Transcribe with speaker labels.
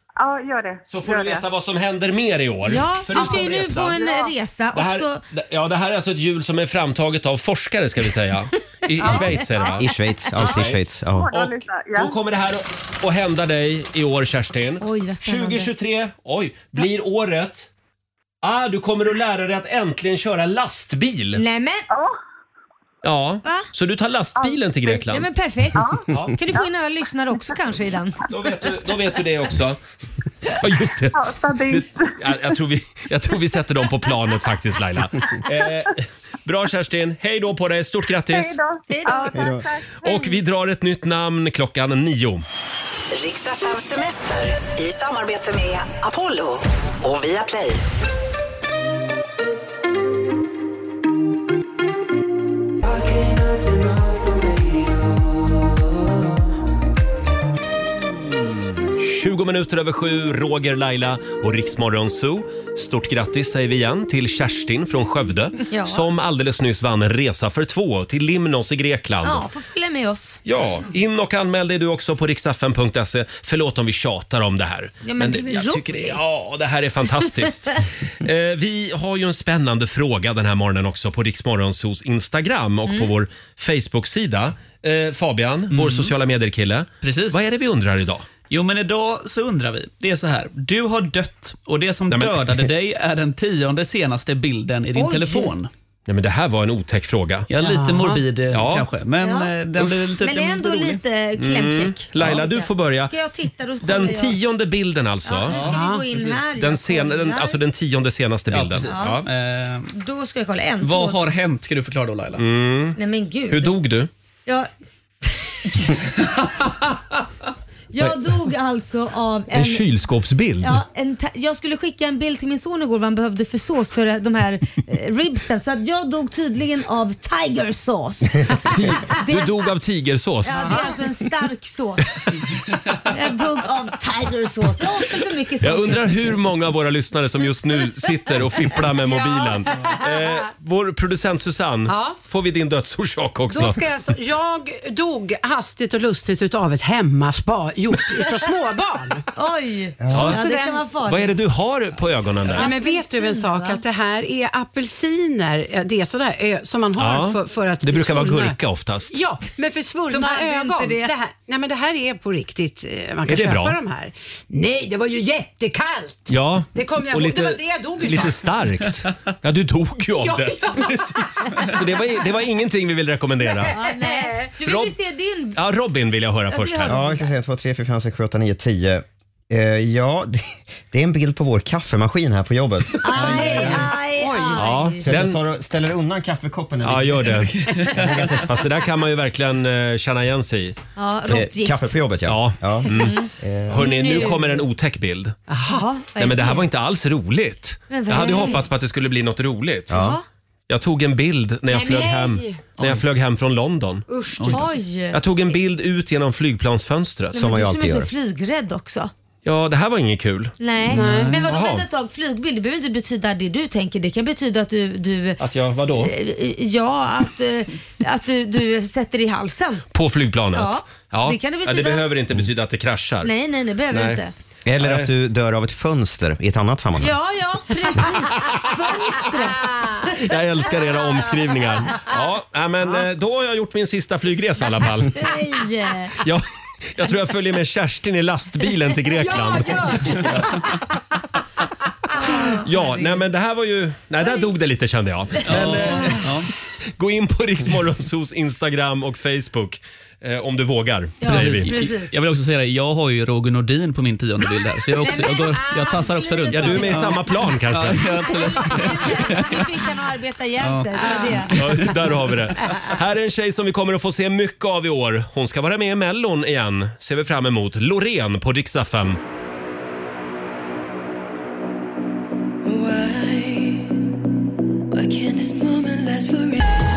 Speaker 1: Ja, gör det.
Speaker 2: Så får
Speaker 1: gör
Speaker 2: du veta vad som händer mer i år.
Speaker 3: Ja, du
Speaker 2: förutom
Speaker 3: ska ju nu på
Speaker 2: resan.
Speaker 3: en resa
Speaker 2: Det här,
Speaker 3: och så...
Speaker 2: det- ja, det här är alltså ett hjul som är framtaget av forskare ska vi säga. I, i Schweiz är det va?
Speaker 4: I Schweiz, alltid i Schweiz. Ja.
Speaker 2: Och då kommer det här att- att hända dig i år Kerstin.
Speaker 3: Oj, vad spännande.
Speaker 2: 2023, oj, blir året... Ah, du kommer att lära dig att äntligen köra lastbil.
Speaker 3: Nej men,
Speaker 2: Ja,
Speaker 3: Va?
Speaker 2: så du tar lastbilen till
Speaker 3: nej,
Speaker 2: Grekland.
Speaker 3: men perfekt.
Speaker 2: Ja.
Speaker 3: Kan du få in alla lyssnare också kanske i den?
Speaker 2: Då vet du, då vet du det också. Ja, just det.
Speaker 1: Ja, stabilt.
Speaker 2: Jag, jag, tror vi, jag tror vi sätter dem på planet faktiskt Laila. Eh, Bra Kerstin, hej då på dig. Stort grattis.
Speaker 1: Hej då.
Speaker 2: Hej då. Och vi drar ett nytt namn klockan nio.
Speaker 5: Riksdag fem semester i samarbete med Apollo och Viaplay.
Speaker 6: radio.
Speaker 2: 20 minuter över sju, Roger, Laila och Riksmorgon Zoo. Stort grattis säger vi igen till Kerstin från Skövde
Speaker 3: Ja.
Speaker 2: som alldeles nyss vann en resa för två till Limnos i Grekland.
Speaker 3: Ja, får följa med oss.
Speaker 2: Ja, in och anmäl dig du också på riksfn.se. Förlåt om vi tjatar om det här.
Speaker 3: men det är väl
Speaker 2: jag
Speaker 3: roligt.
Speaker 2: tycker det, ja, det här är fantastiskt. eh, vi har ju en spännande fråga den här morgonen också på Riksmorgonsos Instagram och på
Speaker 7: Mm.
Speaker 2: vår Facebook-sida. Eh, Fabian,
Speaker 3: Mm.
Speaker 2: vår sociala medier-kille. Precis. Vad är det vi undrar idag?
Speaker 7: Jo, men idag så undrar vi. Det är så här. Du har dött och det som
Speaker 2: Nej, men-
Speaker 7: dödade dig är den tionde senaste bilden i din
Speaker 2: Oj.
Speaker 7: telefon.
Speaker 2: Nej, men det här var en otäck fråga.
Speaker 7: Ja, lite morbid, eh, kanske, men, Ja. eh, den blir lite-
Speaker 3: Men det är ändå lite
Speaker 2: Mm.
Speaker 3: klämkäck.
Speaker 2: Laila, du får börja.
Speaker 3: Ska jag titta? Då kollar
Speaker 2: Den
Speaker 3: jag.
Speaker 2: tionde bilden alltså.
Speaker 3: Ja, nu ska vi gå in
Speaker 2: Precis.
Speaker 3: här.
Speaker 2: Den,
Speaker 3: Jag
Speaker 2: sen, den,
Speaker 3: kollar.
Speaker 2: alltså den tionde senaste bilden.
Speaker 7: precis.
Speaker 2: Ja.
Speaker 3: Då ska jag kolla. En,
Speaker 7: Eh, Vad
Speaker 3: två.
Speaker 7: har hänt? Ska du förklara då Laila?
Speaker 3: Nej men gud.
Speaker 2: Hur dog du?
Speaker 3: Jag... jag dog alltså av en...
Speaker 2: En kylskåpsbild?
Speaker 3: Ja, en ta- jag skulle skicka en bild till min son igår vad han behövde för sås för de här eh, ribsen. Så att jag dog tydligen av tiger sauce.
Speaker 2: Du dog av tigersås.
Speaker 3: Ja, det är alltså en stark sås. Jag dog av tiger sauce. Jag åt för mycket
Speaker 2: Jag
Speaker 3: socker.
Speaker 2: undrar hur många av våra lyssnare som just nu sitter och fipplar med mobilen. Eh, vår producent Susanne,
Speaker 8: Ja.
Speaker 2: får vi din dödsorsak också?
Speaker 8: Då ska jag, så, jag dog hastigt och lustigt utav ett hemmaspa gjort utav småbarn.
Speaker 3: Oj!
Speaker 2: Ja. Ja, det kan
Speaker 3: vara
Speaker 2: Vad är det du har på ögonen där?
Speaker 8: Nej, men vet du en sak? Att det här är apelsiner. eh, Det är sådär eh, som man har
Speaker 2: Ja.
Speaker 8: för, för att...
Speaker 2: det brukar vara
Speaker 8: svullna-
Speaker 2: gurka oftast.
Speaker 8: Ja, men för
Speaker 3: De
Speaker 8: svullna
Speaker 3: hade ju
Speaker 8: ögon.
Speaker 3: inte
Speaker 8: Det.
Speaker 3: det.
Speaker 8: här, nej, men det här är på riktigt. eh, Man
Speaker 2: Är
Speaker 8: kan
Speaker 2: det
Speaker 8: köpa
Speaker 2: bra?
Speaker 8: de här. Nej, det var ju jättekallt.
Speaker 2: Ja,
Speaker 8: Det kom jag
Speaker 2: och
Speaker 8: ihåg.
Speaker 2: lite,
Speaker 8: Det var det jag dog utav.
Speaker 2: Lite starkt. Ja, du dog ju av
Speaker 8: Ja,
Speaker 2: det.
Speaker 8: ja.
Speaker 2: Så det var, det var ingenting vi vill rekommendera.
Speaker 3: Ja, nej. Du vill ju
Speaker 2: Rob-
Speaker 3: se din.
Speaker 2: Ja, Robin vill jag höra
Speaker 3: Jag
Speaker 2: först
Speaker 3: vill
Speaker 2: här.
Speaker 3: höra.
Speaker 4: Ja, jag ska säga 1, 2, 3, 4, 5, 6, 7, 8, 9, 10. Eh, ja, det, det är en bild på vår kaffemaskin här på jobbet.
Speaker 3: Aj, aj, aj.
Speaker 2: Ja,
Speaker 4: Så jag
Speaker 2: den-
Speaker 4: tar och ställer undan kaffekoppen. när vi-
Speaker 2: Ja, gör det. Fast det där kan man ju verkligen eh, känna igen sig i.
Speaker 3: Ja,
Speaker 4: Eh,
Speaker 3: råttgift.
Speaker 4: Kaffe på jobbet, ja. ja. Eh,
Speaker 2: Hörni, nu
Speaker 3: Nu.
Speaker 2: kommer en otäck bild.
Speaker 3: Jaha, vad
Speaker 2: Nej,
Speaker 3: är
Speaker 2: men det här var inte alls roligt.
Speaker 3: Men
Speaker 2: Jag
Speaker 3: vad
Speaker 2: hade ju
Speaker 3: är det?
Speaker 2: hoppats på att det skulle bli något roligt.
Speaker 3: Ja.
Speaker 2: Jag tog en bild när jag
Speaker 8: Nej,
Speaker 2: flög
Speaker 8: nej.
Speaker 2: hem, när jag flög hem från London.
Speaker 8: Usch,
Speaker 3: Oj!
Speaker 2: Jag tog en bild ut genom flygplansfönstret.
Speaker 4: Som man ju
Speaker 3: du
Speaker 4: alltid
Speaker 3: som är
Speaker 4: gör.
Speaker 3: så flygrädd också.
Speaker 2: Ja, det här var inget kul.
Speaker 3: Nej. Men vadå,
Speaker 2: Jaha.
Speaker 3: vänta ett tag. Flygbild, det behöver inte betyda det du tänker. Det kan betyda att du, du eh,
Speaker 2: Att jag, vadå?
Speaker 3: eh, ja, att, eh, att du, du sätter i halsen.
Speaker 2: På flygplanet?
Speaker 3: Ja, det kan det
Speaker 2: Ja, det
Speaker 3: betyda.
Speaker 2: behöver inte betyda att det kraschar.
Speaker 3: Nej, nej, det behöver
Speaker 2: Nej.
Speaker 3: inte.
Speaker 4: Eller
Speaker 2: Nej.
Speaker 4: att du dör av ett fönster i ett annat sammanhang.
Speaker 3: Ja, ja, precis. Fönstret.
Speaker 2: Jag älskar era omskrivningar. Ja, nej, men eh, då har jag gjort min sista flygresa i alla fall.
Speaker 3: Nej.
Speaker 2: Jag, jag tror jag följer med Kerstin i lastbilen till Grekland.
Speaker 8: Ja,
Speaker 2: Ja, nej men det här var ju... Nej, där dog det lite kände jag. Men, eh, Gå in på Riksmorgonsos Instagram och Facebook eh, om du vågar,
Speaker 3: Ja,
Speaker 2: säger vi.
Speaker 3: precis.
Speaker 7: Jag vill också säga det, jag har ju Roger Nordin på min tionde bild här, så jag, också, jag, går, jag tassar också runt.
Speaker 2: Ja, du är med i samma plan
Speaker 7: Ja,
Speaker 2: kanske.
Speaker 7: ja, absolut.
Speaker 3: Nu fick han att arbeta ihjäl sig. det var det.
Speaker 2: Ja, där har vi det. Här är en tjej som vi kommer att få se mycket av i år. Hon ska vara med i Mellon igen, ser vi fram emot. Loreen på Dix FM.